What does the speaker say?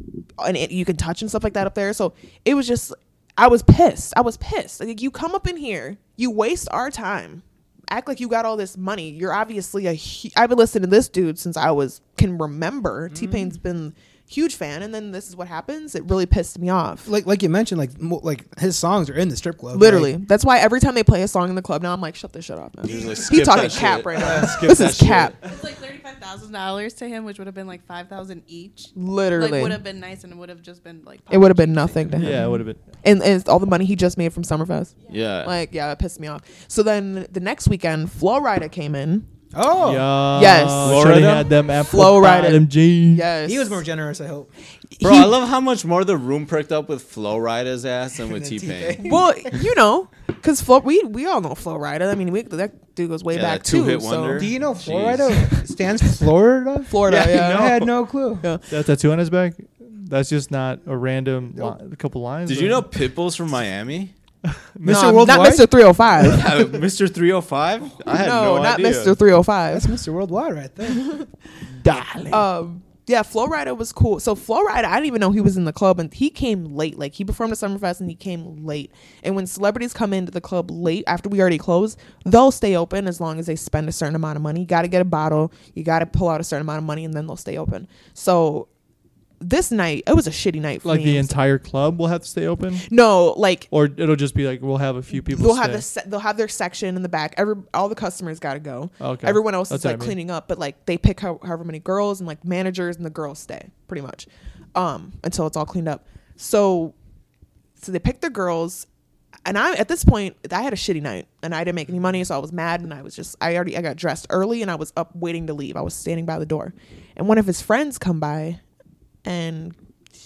and it, you can touch and stuff like that up there. So it was just, I was pissed. I was pissed. Like you come up in here, you waste our time. Act like you got all this money. You're obviously a. Hu- I've been listening to this dude since I was can Mm-hmm. remember. T Pain's been huge fan, and then this is what happens. It really pissed me off. like like you mentioned, like mo- like his songs are in the strip club. Literally. like- That's why every time they play a song in the club now, I'm like, shut this shit off, man. Usually he skip talking that cap shit. right Yeah, now. skip this that is shit. cap. It's like thirty-five thousand dollars to him, which would have been like five thousand each. Literally. like, would have been nice, and it would have just been like. It would have been nothing to him. Yeah, it would've been- And, and it's all the money he just made from Summerfest. Yeah. Like, yeah, it pissed me off. So then the next weekend, Flow Rider came in. Oh. Yeah. Yes. Florida had them apple Flow Rider. bottom jeans. Yes. He was more generous, I hope. Bro, I love how much more the room pricked up with Flow Rida's ass than with T Pain. well, you know, because Flo, we we all know Flow Rider. I mean, we, that dude goes way Yeah, back that two-hit too. so- wonder. Do you know Jeez. Florida stands for Florida? Florida, Yeah, yeah. I know. I had no clue. That tattoo on his back? That's just not a random li- couple lines. Did you know Pitbull's from Miami? No, Not Mr. 305. Yeah, Mr. 305? I had no, no, not oh idea. Mr. 305. That's Mr. Worldwide right there. Um, yeah, Flow Rider was cool. So Flow Rider, I didn't even know he was in the club, and he came late. Like he performed at Summerfest, and he came late. And when celebrities come into the club late after we already close, they'll stay open as long as they spend a certain amount of money. You got to get a bottle. You got to pull out a certain amount of money, and then they'll stay open. So this night, it was a shitty night for Like me. the entire club will have to stay open? no, like Or it'll just be like we'll have a few people. they'll have stay. the se- they'll have their section in the back. Every all the customers got to go. Okay. Everyone else That's is what I like mean. cleaning up, but like they pick how, however many girls and like managers and the girls stay pretty much um, until it's all cleaned up. So so they picked their girls, and I at this point I had a shitty night and I didn't make any money, so I was mad and I was just I already I got dressed early and I was up waiting to leave. I was standing by the door, and one of his friends come by, and